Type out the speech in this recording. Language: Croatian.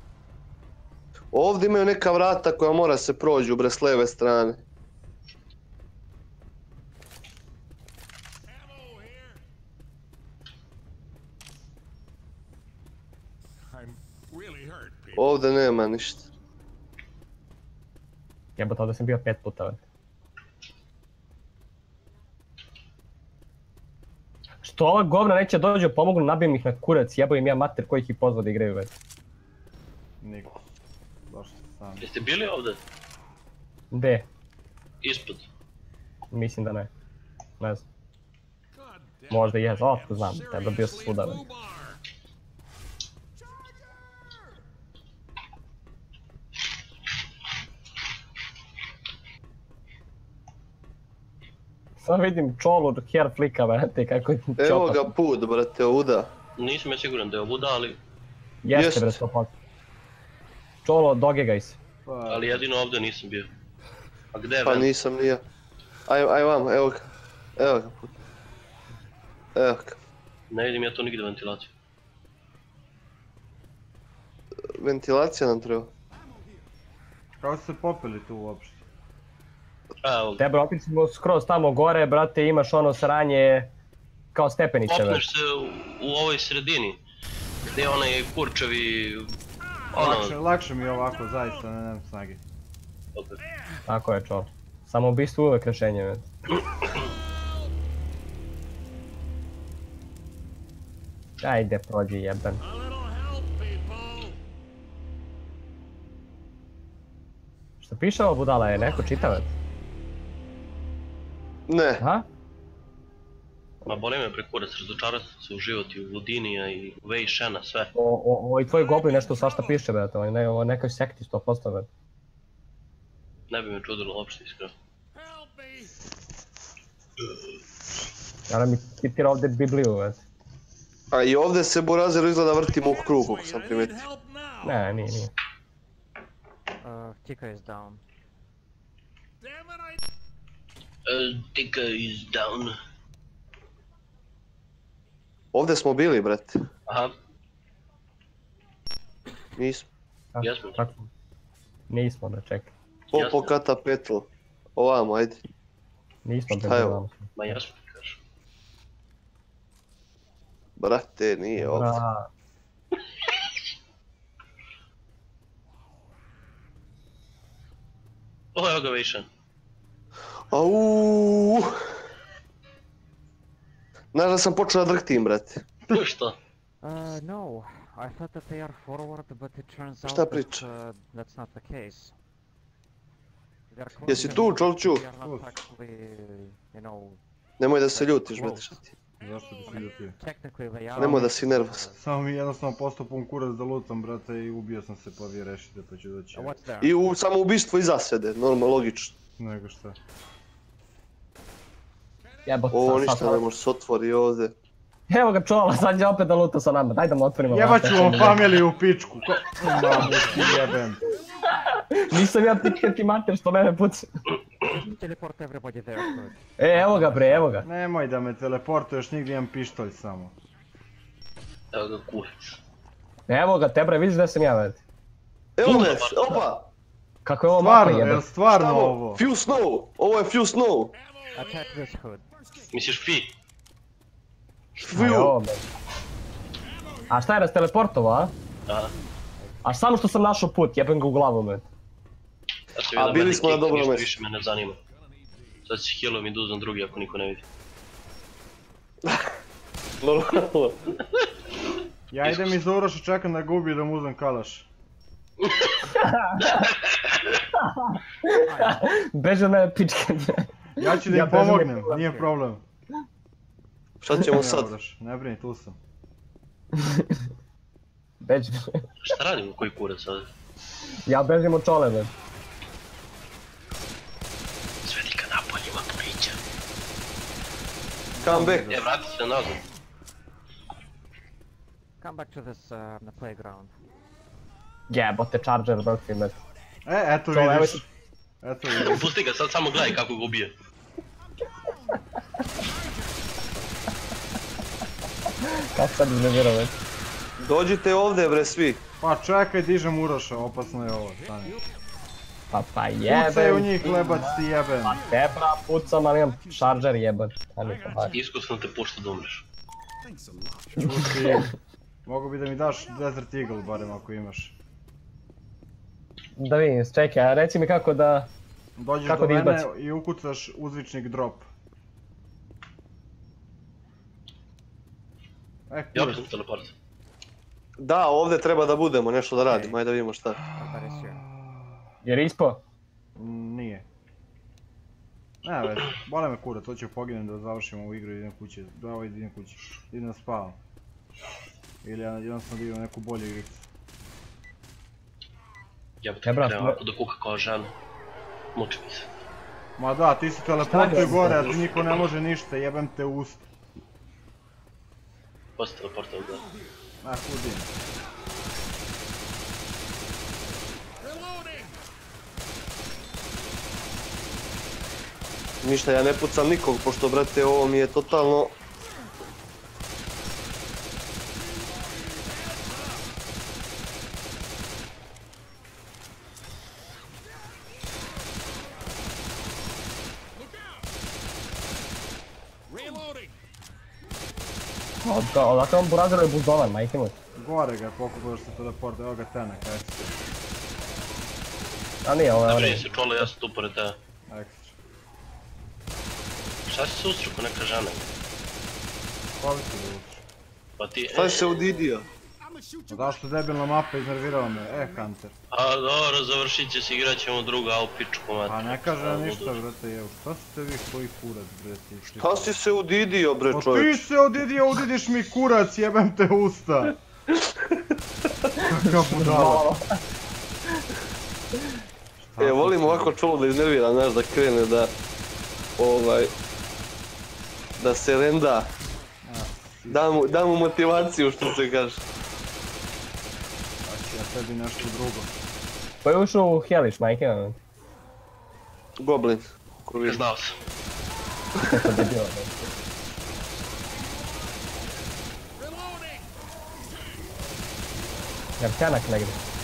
Ovdje imaju neka vrata koja mora se prođu bre s leve strane. Ovdje nema ništa. Jebote, ovdje sam bio pet puta. Što ova govna neće dođu pomognu, nabijem ih na kurac, jebo im ja mater kojih ih pozva da igraju već. Niko. Došli sami. Jeste bili ovdje? Gde? Ispod. Mislim da ne. Ne znam. Možda i jes, o, damn znam, tebe bio sam svuda. brate. Samo vidim čolu hair flika, brate, kako je Evo čopa. ga put, brate, ovuda. Nisam ja siguran da je ovuda, ali, Jeste, Jest. bre, 100%. Čolo, dogegaj se. Pa, ali jedino ovdje nisam bio. A gdje je Pa nisam ni ja. Aj, aj vam, evo ga. Evo ga put. Evo ga. Ne vidim ja to nigdje ventilaciju. Ventilacija nam treba. Kako ste se popili tu uopšte? Evo, Tebe otići smo skroz tamo gore, brate, imaš ono sranje kao stepenice, popneš se u, u ovoj sredini. Gdje je onaj kurčevi... Lakše, Ono, lakše mi je ovako, zaista, ne nemam snage. Tako je, čolo. Samo ubistvo uvek rešenje, bre. Ajde, prođi jeben. Što piše ovo budala, je neko čitavac? Ne, Aha? Ma boli me pre kurac, razočarao sam se u život i u Ludinija i u Vej Šena, sve. O, o, o, i tvoj goblin nešto svašta piše, brate, ovo je ne, nekoj sekti 100%, brate. Ne bi me čudilo uopšte iskreno. Help me. Naravno mi citira ovdje Bibliju, brate. a i ovdje se Burazer izgleda vrtimo u krug, kako sam now. Ne, nije, nije. Uh, Tika is down. Damn it, I Uh, Tika is down. Ovdje smo bili, brate. Aha, Nismo. Jesmo. Nismo, da čekaj. Popo kata petl. Ovamo, ajde. Nismo bez je ovo? ovamo. ma jasno ti kažem. Brate, nije ovdje. Bra, O, evo Auuu. Znaš da sam počeo da drhtim, brate. Šta? Uh, no. I thought that they are forward, but it turns out Šta that priča? uh, that's not the case. Jesi tu, Čolču? Nemoj da se ljutiš, brate, šta ti? Zašto bi se ljutio? Nemoj da si nervozan. Samo mi jednostavno postao pun kurac da lutam, brate, i ubio sam se, pa vi rešite, pa ću doći. I u samoubistvo i zasede, normalno, logično. Nego šta. Jebote, Ovo sad- ništa sad- ne može se otvori ovdje. Evo ga čola, sad će opet da luta sa nama, daj da mu otvorimo Jebat vrata. ću vam familiju u pičku, ko... Mamu ti jebem. Nisam ja ti ti mater što mene puca. Teleport everybody there first. E, evo ga bre, evo ga. Nemoj da me teleportuješ, nigdje imam pištolj samo. Evo ga kurac. Evo ga, te bre, vidiš da sam ja, brate. Evo me, Dobar. opa! Kako je ovo mapa Stvarno, jel jebote. stvarno Tamo, ovo? Few snow! Ovo je few snow! Attack this hood. Misliš fi? Few! bre. A šta je nas teleportovao, a? Aha. A samo što sam našao put, jebem ga u glavu. Ja sam A, bili smo na ništa mjestu. više me ne zanima. Sad će healom i da uzmem drugi ako niko ne vidi. Normalno. Ja idem iz Uroša, čekam da ga ubije da mu uzem kalaš. Beže mene pičke. Ja ću da Ja im bežim pomognem, nije problem. Šta ćemo sad? Ne brini, tu sam. Beđi. Šta radimo, koji kurac ovdje? Ja bežim od čole, bet. Sveti ka napolje, ima polića. Come back. E, vrati se nazad. Come back to this, uh, the playground. Jebote, Charger, mrtvi, bet. E, eto vidiš. Eto vidiš. Pusti ga, sad samo gledaj kako ga ubije. Kako sad iznervirao, bet. Dođite ovdje bre svi. Pa čekaj, dižem Uroša, opasno je ovo, stani. Pa pa Pucaj u njih, lebac ti jebem. Tebra, pucam, ali imam Charger jebem. Pa. Iskusno te pušta da umreš. Čuti. Mogu bi da mi daš Desert Eagle, barem ako imaš. Da vidim, čekaj, a reci mi kako da... Dođeš Kako do mene i ukucaš uzvičnik drop. E, Ja sam teleport. Da, ovdje treba da budemo, nešto da radimo, ajde da vidimo šta. Here. Jer ispo? Nije. Ne već, bole me kurac, hoću poginem da završimo ovu igru i idem kući. Da, ovo idem kući. Idem spavam. Ili jednostavno da idem u neku bolju igricu. Ja bih brat, krenuo da kuka kao žena. Muči mi se. Ma da, ti si teleportuj gore, a ti niko ne može ništa, jebem te u usta. Poslije teleporta ovdje. Ah, kudim. Reloading! Ništa, ja ne pucam nikog, pošto brate ovo mi je totalno... Reloading! Od- Odakle on burazeru je buzdovan, majke mu. Gore ga je pokupao što se teleporta, evo ga tenek, ekstra. A nije, ovo je Ne onaj. brini se čole, ja sam tu pored tebe. Ekstra. Šta si se usro ko neka žena? Ti da učiš? Pa ti... Šta si se udidio? Pa zašto debilna mapa iznervirala me? E, Hunter. A dobro, završit će se, igrat ćemo druga, a u pičku mati. Pa ne kaže nam ništa, brate, evo. Šta ste vi koji kurac, brate? Šta si se udidio bre Pa ti čovječ? se odidio, udidiš mi kurac, jebem te usta. Kakav budala. E, volim ovako čolo da iznervira, znaš, da krene da... Ovaj... Da se renda. Da mu, da mu motivaciju, što se kaže. Pa tebi nešto drugo. Ko je ušao u Hellish, majke mu. Goblin. Vidi. Znao sam. Kako bi bilo. Tenak negdje.